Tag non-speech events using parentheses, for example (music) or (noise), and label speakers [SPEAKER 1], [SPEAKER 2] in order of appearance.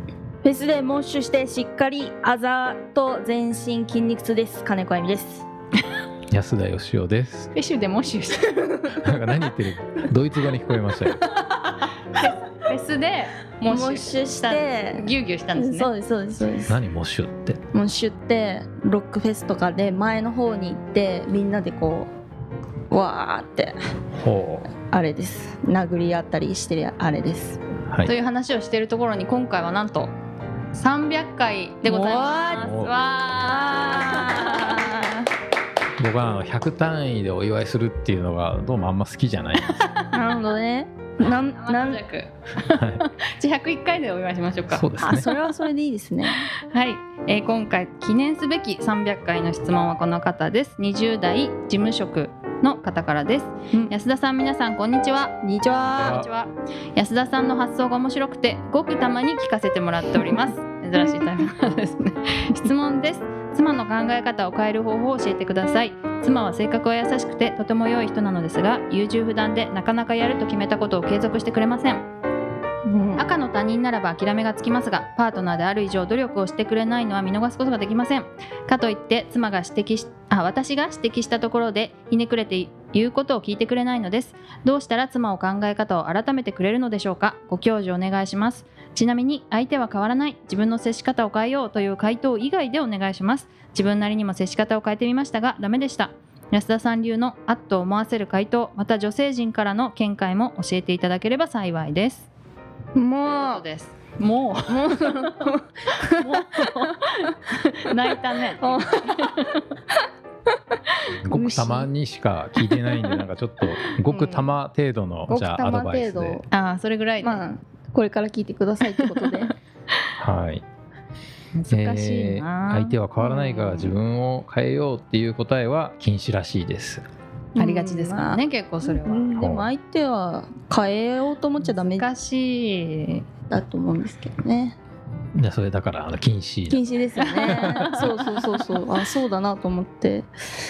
[SPEAKER 1] フェスでモッシュしてしっかりあざと全身筋肉痛です金子あゆみです
[SPEAKER 2] 安田義雄です。
[SPEAKER 3] フェシュでもししてフ
[SPEAKER 2] なんか何言ってるドイツ語に聞こえましたよ。
[SPEAKER 3] ェスで
[SPEAKER 1] モッシュして
[SPEAKER 3] ぎゅうぎゅうした
[SPEAKER 1] そうですそうですそうです
[SPEAKER 2] 何モシュって。
[SPEAKER 1] モッシュってロックフェスとかで前の方に行ってみんなでこうわーって
[SPEAKER 2] ほ
[SPEAKER 1] あれです殴り合ったりしてるあれです
[SPEAKER 2] う。は
[SPEAKER 3] と
[SPEAKER 2] い。
[SPEAKER 3] いう話をしているところに今回はなんと300回でございます
[SPEAKER 2] おー
[SPEAKER 3] わー
[SPEAKER 2] 僕はあの100単位でお祝いするっていうのがどうもあんま好きじゃない。
[SPEAKER 1] なるほどねなん (laughs) な
[SPEAKER 3] なん
[SPEAKER 1] ん
[SPEAKER 3] 弱
[SPEAKER 2] はい。
[SPEAKER 3] (laughs) じゃあ101回でお祝いしましょうか
[SPEAKER 2] (laughs) そうです
[SPEAKER 1] あ
[SPEAKER 2] ね。
[SPEAKER 1] それはそれでいいですね
[SPEAKER 3] はい、えー今回記念すべき300回の質問はこの方です20代事務職の方からです
[SPEAKER 1] うん
[SPEAKER 3] 安田さん皆さんこんにちは
[SPEAKER 1] こんに
[SPEAKER 3] こ
[SPEAKER 1] ち
[SPEAKER 3] んに
[SPEAKER 1] は
[SPEAKER 3] ちは安田さんの発想が面白くてごくたまに聞かせてもらっております珍しいタイプなん
[SPEAKER 1] (laughs)
[SPEAKER 3] ですね質問です妻の考え方を変える方法を教えてください妻は性格は優しくてとても良い人なのですが優柔不断でなかなかやると決めたことを継続してくれません
[SPEAKER 1] うん
[SPEAKER 3] 赤の他人ならば諦めがつきますがパートナーである以上努力をしてくれないのは見逃すことができませんかといって妻が指摘しあ私が指摘したところでひねくれて言うことを聞いてくれないのですどうしたら妻を考え方を改めてくれるのでしょうかご教授お願いしますちなみに相手は変わらない自分の接し方を変えようという回答以外でお願いします自分なりにも接し方を変えてみましたがダメでした安田さん流のあっと思わせる回答また女性陣からの見解も教えていただければ幸いです
[SPEAKER 1] も
[SPEAKER 3] そうです。も
[SPEAKER 1] うもう
[SPEAKER 3] う泣いたね。
[SPEAKER 2] ごくたまにしか聞いてないんで、なんかちょっとごくたま程度の、
[SPEAKER 1] うん
[SPEAKER 2] じゃ
[SPEAKER 1] ごく
[SPEAKER 2] あ
[SPEAKER 1] た
[SPEAKER 2] ア
[SPEAKER 1] ま
[SPEAKER 2] ドバイス
[SPEAKER 1] 程
[SPEAKER 2] で
[SPEAKER 1] 度。
[SPEAKER 3] ああ、それぐらいで。
[SPEAKER 1] まあこれから聞いてくださいって (laughs) ことで
[SPEAKER 2] はい。
[SPEAKER 3] 難しいな、
[SPEAKER 2] えー相手は変わらないから自分を変えようっていう答えは禁止らしいです。
[SPEAKER 3] ありがちですからね、結構それは。
[SPEAKER 1] うんでも相手は変えようと思っちゃダメ
[SPEAKER 3] 難しい。
[SPEAKER 1] だと思うんですけどね
[SPEAKER 2] でそれだからあの禁止。
[SPEAKER 1] 禁止ですよ
[SPEAKER 2] (laughs)
[SPEAKER 1] ねそうそうそうそうあそうだなと思って